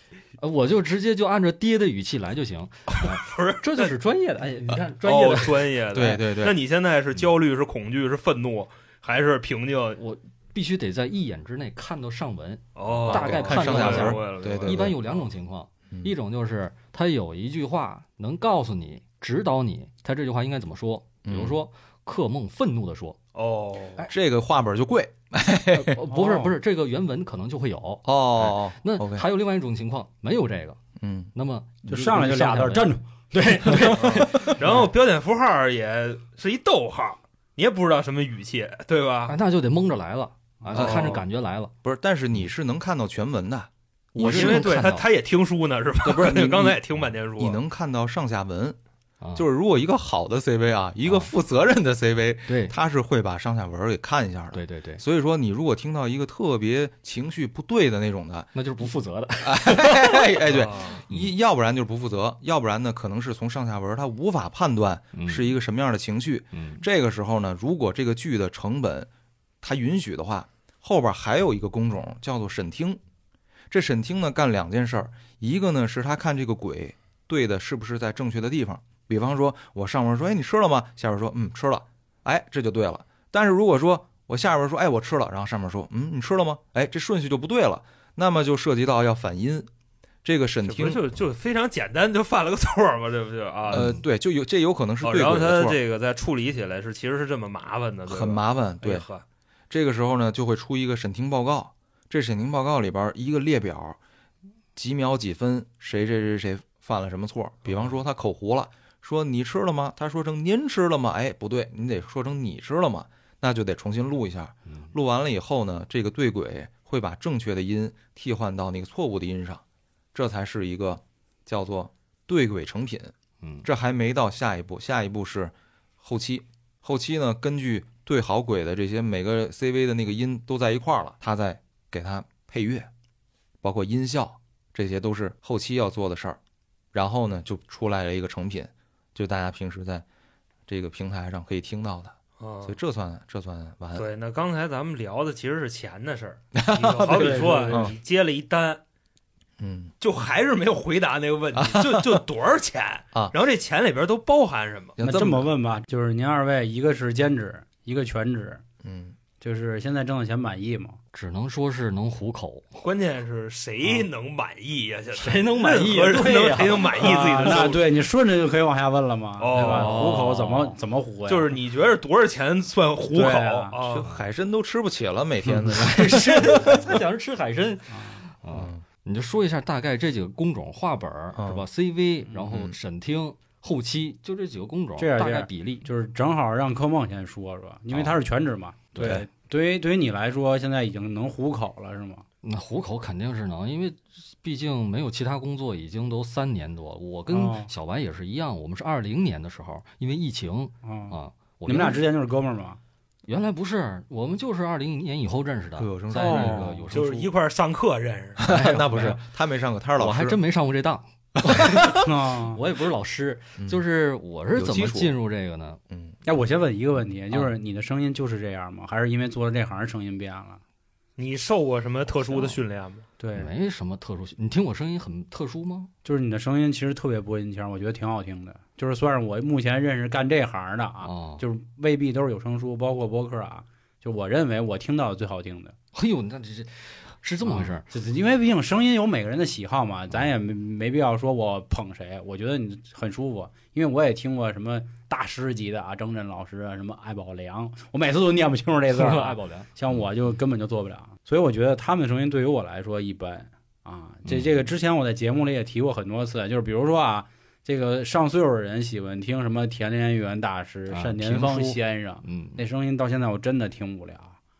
呃我就直接就按照爹的语气来就行。啊不是这就是专业的，哎，你看专业 的哦，专业的，对对对那你现在是焦虑，是恐惧，是愤怒，还是平静？我必须得在一眼之内看到上文。哦，大概看明上白了下文明白了对对一般有两种情况，嗯一种就是他有一句话能告诉你、指导你，他这句话应该怎么说。比如嗯说，克梦愤怒地说哦，哎这个画本就贵：“呃不是不是，这个原文可能就会有。哦。”那 OK 还有另外一种情况，没有这个，嗯，那么你就上来就俩字下儿文站住，然后标点符号也是一逗号，你也不知道什么语气，对吧？啊，那就得蒙着来了啊，就看着哦感觉来了。不是，但是你是能看到全文的，我因是为能对看他到他也听书呢，是吧？不是你刚才你也听半天书，你能看到上下文。啊，就是如果一个好的 CV 啊，一个负责任的 CV，对他是会把上下文给看一下的。对对对，所以说，你如果听到一个特别情绪不对的那种的，那就是不负责的。哎哎，嗯对，啊，一要不然就是不负责，要不然呢，可能是从上下文他无法判断 嗯是一个什么样的情绪。嗯这个时候呢，如果这个剧的成本它允许的话，后边还有一个工种叫做审听。这审听呢干两件事儿，一个呢是他看这个鬼对的是不是在正确的地方，比方说我上面说哎你吃了吗？下边说嗯吃了，哎这就对了。但是如果说我下边说哎我吃了，然后上面说嗯你吃了吗？哎这顺序就不对了，那么就涉及到要反音。这个审这不听是就就非常简单，就犯了个错嘛，这不就啊？呃对就有这有可能是哦，对然后鬼的他错，这个再处理起来是其实是这么麻烦的，对吧很麻烦哎对。呵这个时候呢，就会出一个审听报告。这审听报告里边儿一个列表，几秒几分，谁谁谁谁犯了什么错。比方说他口胡了，说你吃了吗？他说成您吃了吗？哎，不对，你得说成你吃了吗？那就得重新录一下。嗯录完了以后呢，这个对轨会把正确的音替换到那个错误的音上，这才是一个叫做对轨成品。嗯，这还没到下一步，下一步是后期。后期呢，根据对好轨的这些每个 CV 的那个音都在一块儿了，他再给它配乐，包括音效，这些都是后期要做的事儿。然后呢，就出来了一个成品，就大家平时在这个平台上可以听到的，啊所以这算这算完。对，那刚才咱们聊的其实是钱的事 儿，你就好比说对对啊对你接了一单，嗯，就还是没有回答那个问 题，就就多少钱啊然后这钱里边都包含什么？行那这这么着，问吧，就是您二位一个是兼职，一个全职，嗯，就是现在挣的钱满意吗？只能说是能糊口。关键是谁能满意呀、现在谁能满意啊任何人对呀能谁能满意自己啊的那收入？对你顺着就可以往下问了嘛，哦对吧？糊口怎么怎么糊呀？嗯就是你觉得多少钱算糊口对啊就啊？海参都吃不起了，每天 的。海参， 他想着吃海 参啊啊。嗯你就说一下大概这几个工种，画本儿嗯是吧？CV，然后嗯审听、后期，就这几个工种，这样大这概样比例。就是正好让柯梦先说说，因为他是全职哦嘛。对对，对于对于你来说，现在已经能糊口了是吗？那糊口肯定是能，因为毕竟没有其他工作，已经都三年多了。我跟哦小白也是一样，我们是二零年的时候，因为疫情啊，啊，我你们俩跟之间就是哥们儿 嘛？原来不是，我们就是二零年以后认识的各有声，在书那个有声书哦就是一块儿上课认识的，那 不是，嗯哎他没上过，他是老师。我还真没上过这当，啊，我也不是老师，嗯就是我是怎有基么础进入这个呢？嗯，哎，我先问一个问题，啊就是你的声音就是这样吗？还是因为做了这行声音变了？你受过什么特殊的训练吗？对，没什么特殊，你听我声音很特殊吗？就是你的声音其实特别播音腔，我觉得挺好听的。就是算是我目前认识干这行的啊，啊，就是未必都是有声书，包括播客啊，就我认为我听到的最好听的。嘿哎呦，那这这是这么回事儿啊？这这因为毕竟声音有每个人的喜好嘛，咱也没没必要说我捧谁，我觉得你很舒服，因为我也听过什么大师级的啊，张震老师啊，什么艾宝良，我每次都念不清楚这 字儿爱啊，宝良，像我就根本就做不了，所以我觉得他们的声音对于我来说一般啊。这这嗯个之前我在节目里也提过很多次，就是比如说啊，这个上岁数的人喜欢听什么田连元大师、啊单田芳评书先生，嗯，那声音到现在我真的听不了。